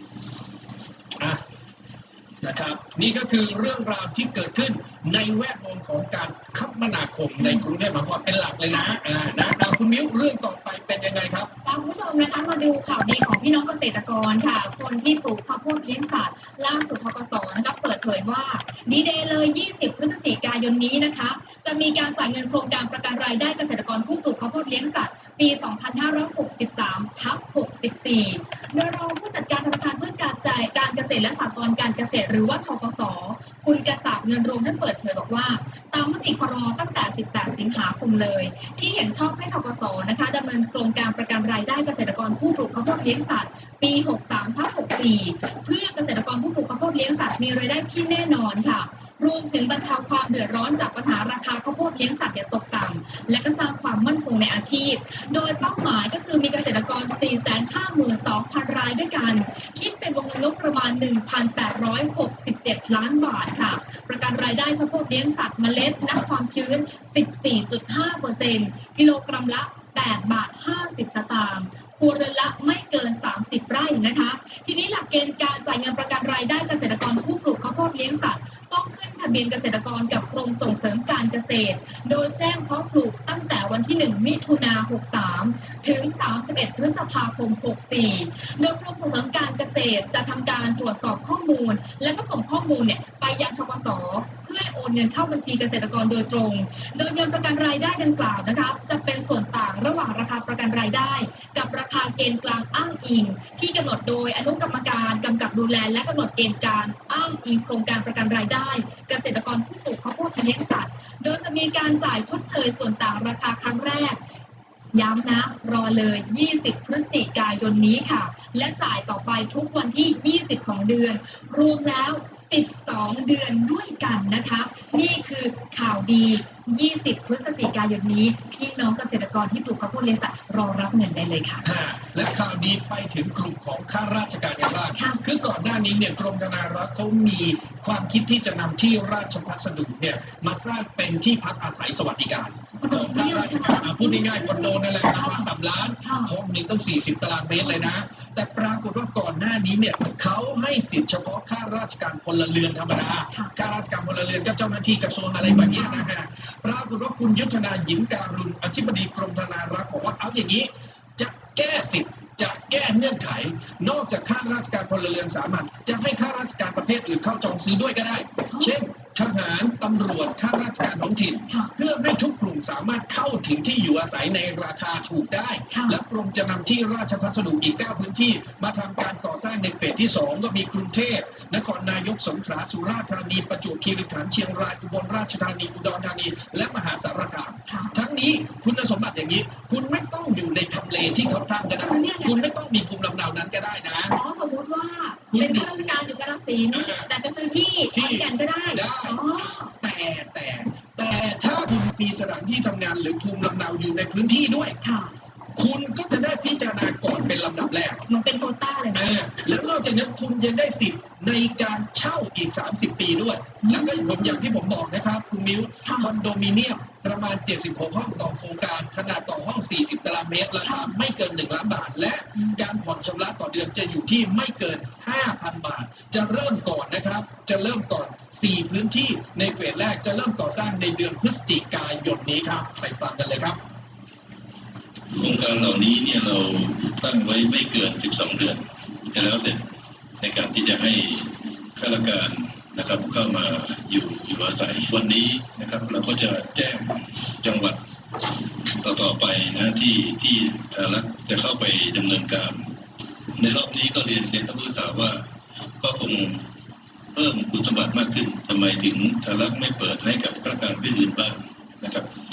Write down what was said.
อะนะครับ นี่ก็คือเรื่องราวที่เกิดขึ้นในแวดวงของการคมนาคมในกรุงเทพมหานครเป็นหลักเลยนะอ่านะเอาคุณมิ้วเรื่องต่อไปเป็นยังไงครับตาคุณผู้ชมนะคะมาดูข่าวดีของพี่น้องเกษตรกรค่ะ คนที่ปลูกข้าวโพดเลี้ยงสัตว์ล่าสุดทกสนะคะเปิดเผยว่าดีเดย์เลย 20 พฤศจิกายนนี้นะคะ จะมีการจ่ายเงินโครงการประกันรายได้เกษตรกรผู้ปลูกข้าวโพดเลี้ยงสัตว์ปี 2563 ทับ 64 โดยรองผู้จัดการธนาคารเพื่อการจ่ายการเกษตรและสหกรณ์การเกษตรหรือว่าทกส คุณกษาบเงินรวมท่านเปิดเผยบอกว่า ตามมติครมตั้งแต่ 18 สิงหาคมเลย ที่เห็นชอบให้ทกสนะคะดำเนินโครงการประกันรายได้เกษตรกรผู้ปลูกข้าวโพดเลี้ยงสัตว์ปี 63ทับ64 เพื่อเกษตรกรผู้ปลูกข้าวโพดเลี้ยงสัตว์มีรายได้ที่แน่นอนค่ะรวมถึงบรรเทาความเดือดร้อนจากปัญหาราคาข้าวโพดเลี้ยงสัตว์เนี่ตกต่ำและก็สร้างความมั่นคงในอาชีพ โดยเป้าหมายก็คือมีเกษตรกร 452,000ายด้วยกัน คิดเป็นวงเงินงบประมาณ 1,867 ล้านบาทค่ะ ประกันรายได้ข้าวโพดเลี้ยงสัตว์เมล็ดณความชื้น 14.5%กิโลกรัมละ 8 บาท 50 สตางค์ครัวเรือนละไม่เกิน 30 ไร่นะคะ ทีนี้หลักเกณฑ์การจ่ายเงินประกันรายได้เกษตรกรผู้ปลูกข้าวโพดเลี้ยงสัตว์ต้องขึ้น ทะเบียนเกษตรกรกับกรมส่งเสริมการเกษตร โดยแจ้งเพาะปลูกตั้งแต่วันที่ 1 มิถุนา 63 ถึง 31 พฤษภาคม 64 โดยกรมส่งเสริมการเกษตรจะทำการตรวจสอบข้อมูล และก็ส่งข้อมูลเนี่ยไปยังทกส พื่อโอนเงินเข้าบัญชีเกษตรกรโดยตรง โดยเงินประกันรายได้ดังกล่าวนะคะ จะเป็นส่วนต่างระหว่างราคาประกันรายได้ กับราคาเกณฑ์กลางอ้างอิง ที่กำหนดโดยอนุกรรมการกำกับดูแลและกำหนดเกณฑ์การอ้างอิงโครงการประกันรายได้ เกษตรกรผู้ปลูกข้าวโพดเลี้ยงสัตว์ โดยจะมีการจ่ายชดเชยส่วนต่างราคาครั้งแรกย้ำนะรอเลย 20 พฤศจิกายนนี้ค่ะ และจ่ายต่อไปทุกวันที่ 20 ของเดือน รวมแล้ว 12 เดือนด้วยกันนะคะ นี่คือข่าวดี 20 พฤศจิกายนนี้ พี่น้องเกษตรกรที่ปลูกข้าวโพดเลี้ยงสัตว์รอรับเงินได้เลยค่ะอ่าและข่าวดีไปถึงกลุ่มของข้าราชการกันบ้างค่ะคือก่อนหน้านี้เนี่ยกรมธนารักษ์เขามีความคิดที่จะนำที่ราชพัสดุเนี่ยมาสร้างเป็นที่พักอาศัยสวัสดิการของข้าราชการอะพูดง่ายๆคอนโดนั่นแหละราคาต่ำล้านค่ะห้องหนึงต้อง 40 ตารางเมตรเลยนะ แต่ปรากฏว่าก่อนหน้านี้เนี่ยเขาให้สิทธิ์เฉพาะข้าราชการพลเรือนธรรมดาค่ะข้าราชการพลเรือนก็เจ้าหน้าที่กระทรวงอะไรแบบเนี้ยนะฮะปรากฏว่าคุณยุทธนาหยิมการุณอธิบดีกรมธนารักษ์บอกว่าเอาอย่างนี้ จะแก้สิทธิ์จะแก้เงื่อนไข นอกจากข้าราชการพลเรือนสามัญจะให้ข้าราชการประเภทอื่นเข้าจองซื้อด้วยก็ได้ เช่นทหารตำรวจข้าราชการท้องถิ่นค่ะเพื่อให้ทุกกลุ่ม สามารถเข้าถึงที่อยู่อาศัยในราคาถูกได้ค่ะและกรมจะนำที่ราชพัสดุอีก 9 พื้นที่ มาทำการก่อสร้างในเฟสที่ 2 ก็มีกรุงเทพ นครนายกสงขลาสุราษฎร์ธานี ประจวบคีรีขันธ์เชียงรายอุบลราชธานีอุดรธานี และมหาสารคามค่ะทั้งนี้คุณสมบัติอย่างนี้ คุณไม่ต้องอยู่ในทำเลที่เขาตั้งก็ได้ คุณไม่ต้องมีภูมิลำเนานั้นก็ได้นะขอสมมติว่าคุณเป็นข้าราชการอยู่กาฬสินธุ์อ่าแต่เป็นพื้นที่ขอนแก่นก็ได้ได้อ๋อแต่แต่ แต่ถ้าคุณมีสถานที่ทำงานหรือภูมิลำเนาอยู่ในพื้นที่ด้วยค่ะคุณก็จะได้พิจารณาก่อนเป็นลำดับแรกเหมันเป็นโควต้าเลยนะอ่าแล้วนอกจากนั้นคุณยังได้สิทธิ์ในการเช่าอีก 30 ปีด้วย แล้วก็ผมอย่างที่ผมบอกนะครับ คุณมิ้วค่ะคอนโดมิเนียมประมาณ 76 ห้องต่อโครงการ ขนาดต่อห้อง 40 ตารางเมตร ราคาไม่เกิน 1 ล้านบาท และการผ่อน ชำระต่อเดือนจะอยู่ที่ไม่เกิน 5,000 บาท จะเริ่มก่อนนะครับ จะเริ่มก่อน 4 พื้นที่ในเฟสแรกจะเริ่มก่อสร้างในเดือนพฤศจิกายนนี้ครับไปฟังกันเลยครับโครงการเหล่านี้เนี่ยเราตั้งไว้ไม่เกิน 12 เดือนจะแล้วเสร็จในการที่จะให้ข้าราชการนะครับเข้ามาอยู่อยู่อาศัยวันนี้นะครับเราก็จะแจ้งจังหวัดต่อๆไปนะที่ที่ทางรัฐจะเข้าไปดำเนินการ ในรอบนี้ก็เรียนเรียนท่านผู้ข่าวว่า ก็คงเพิ่มคุณสมบัติมากขึ้นทำไมถึงทารัฐไม่เปิดให้กับข้าราชการพื้อื่นบ้างนะครับ